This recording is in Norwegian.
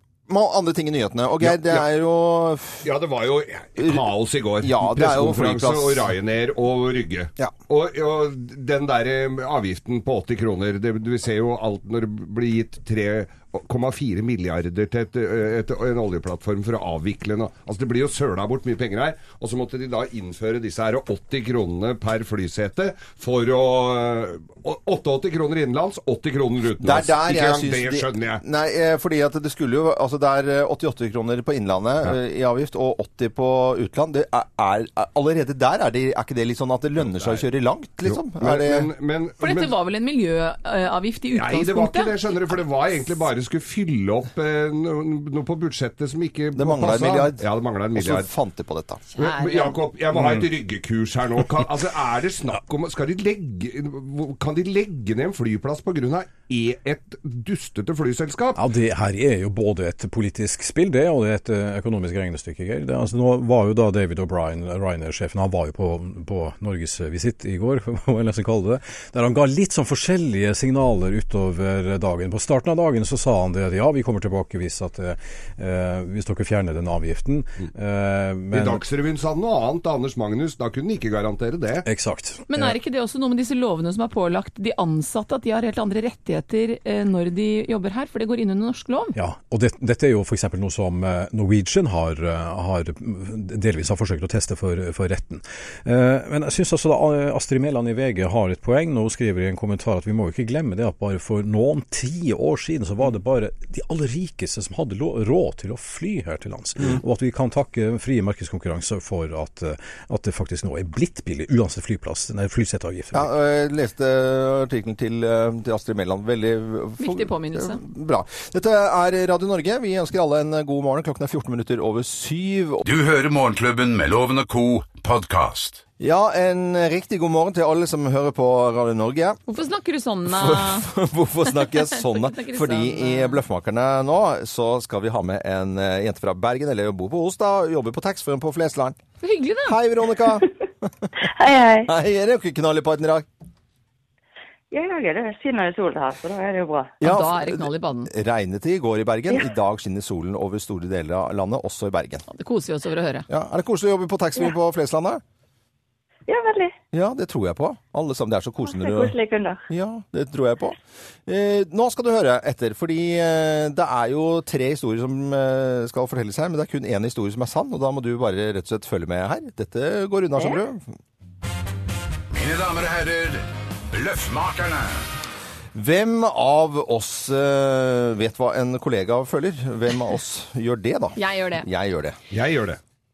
må andre ting i nyhetene. Og Geir, Ja, det ja. er jo Ja, det var jo kaos i går. Ja, det er jo Pressekonferanse og flyplass. Ryanair og Rygge. Ja. Og, og den der eh, avgiften på 80 kroner det, Du ser jo alt når det blir gitt tre 1,4 milliarder til et, eh, et, en oljeplattform for å avvikle nå. Altså Det blir jo søla bort mye penger her. Og så måtte de da innføre disse her 80 kronene per flysete for å å- 88 kroner innenlands, 80 kroner Det er utenlands. der Ikke jeg engang syns det de- skjønner jeg. Nei, eh, fordi at det skulle jo Altså det er eh, 88 kroner på Innlandet eh, i avgift og 80 på utland. Det er, er, er- allerede der er, det, er ikke det litt sånn at det lønner seg å kjøre langt, liksom? Men, Er det, men, men, For dette men- var vel en miljøavgift i Nei, det var ikke det, utgangspunktet? skjønner du. For det var egentlig bare skulle fylle opp eh, no- noe på budsjettet som ikke det mangla en passet. milliard. altså, Ja, det mangla Og en så milliard. fant de på dette. Men, men Jakob, jeg må ha et ryggekurs her nå. Kan, altså, er det snakk om skal de legge, hvor- Kan de legge ned en flyplass pga. E, et dustete flyselskap? Ja, Det her er jo både et politisk spill det, og det er et eh, økonomisk regnestykke. Geir. Det, altså, nå var jo da David O'Brien, Ryanair-sjefen, han var jo på, på norgesvisitt i går, hva jeg nesten kalle det, der han ga litt sånn forskjellige signaler utover eh, dagen. På starten av dagen så sa han det at ja, vi kommer tilbake hvis, at, eh, eh, hvis dere fjerner den avgiften. Eh, I men, Dagsrevyen sa han noe annet, Anders Magnus. Da kunne han ikke garantere det. Eksakt. Men er ikke det også noe med disse lovene som er pålagt de ansatte, at de har helt andre rettigheter eh, når de jobber her, for det går inn under norsk lov? Ja, og det, dette er jo f.eks. noe som eh, Norwegian har, eh, har delvis har forsøkt å teste for, for retten. Eh, Men jeg syns altså da eh, Astrid Mæland i VG har et poeng når hun skriver i en kommentar at vi må jo ikke glemme det at bare for noen tiår siden så var det bare de aller rikeste som hadde lo- råd til å fly her til lands. Og at vi kan takke frie markedskonkurranser for at, eh, at det faktisk nå er blitt billig, uansett flyplass, nei, flyseteavgift. Ja, og jeg leste artikkelen til, eh, til Astrid Mæland. Veldig Viktig påminnelse. Bra. Dette er Radio Norge. Vi ønsker alle en god morgen. Klokken er 14 minutter over syv. Du hører Morgenklubben med Loven og Co. podkast. Ja, en riktig god morgen til alle som hører på Radio Norge. Hvorfor snakker du sånn? da? Hvorfor snakker jeg sånn? da? Snakker du Fordi i sånn, da? Bløffmakerne nå så skal vi ha med en eh, jente fra Bergen, eller bor på Ostad, jobber på taxfree på Flesland. Så hyggelig, da. Hei, Veronica! Hei, hei. Hei, er det jo ikke knall i patten i dag? Jeg lager det. Skinner det sol her, så da er det jo bra. Ja, da er det knall i banen. Regnet i går i Bergen. I dag skinner solen over store deler av landet, også i Bergen. Det koser vi oss over å høre. Ja, Er det koselig å jobbe på taxfree på Fleslandet? Ja, veldig. Ja, det tror jeg på. Alle sammen, Det er så koselig Det når er du koselige kunder. Ja, det tror jeg på. Eh, nå skal du høre etter, fordi eh, det er jo tre historier som eh, skal fortelles her, men det er kun én historie som er sann, og da må du bare rett og slett følge med her. Dette går unna, skjønner du. Mine damer og herrer, Bløffmakerne. Hvem av oss eh, vet hva en kollega føler? Hvem av oss gjør det, da? Jeg gjør det. Jeg gjør det. Jeg gjør det.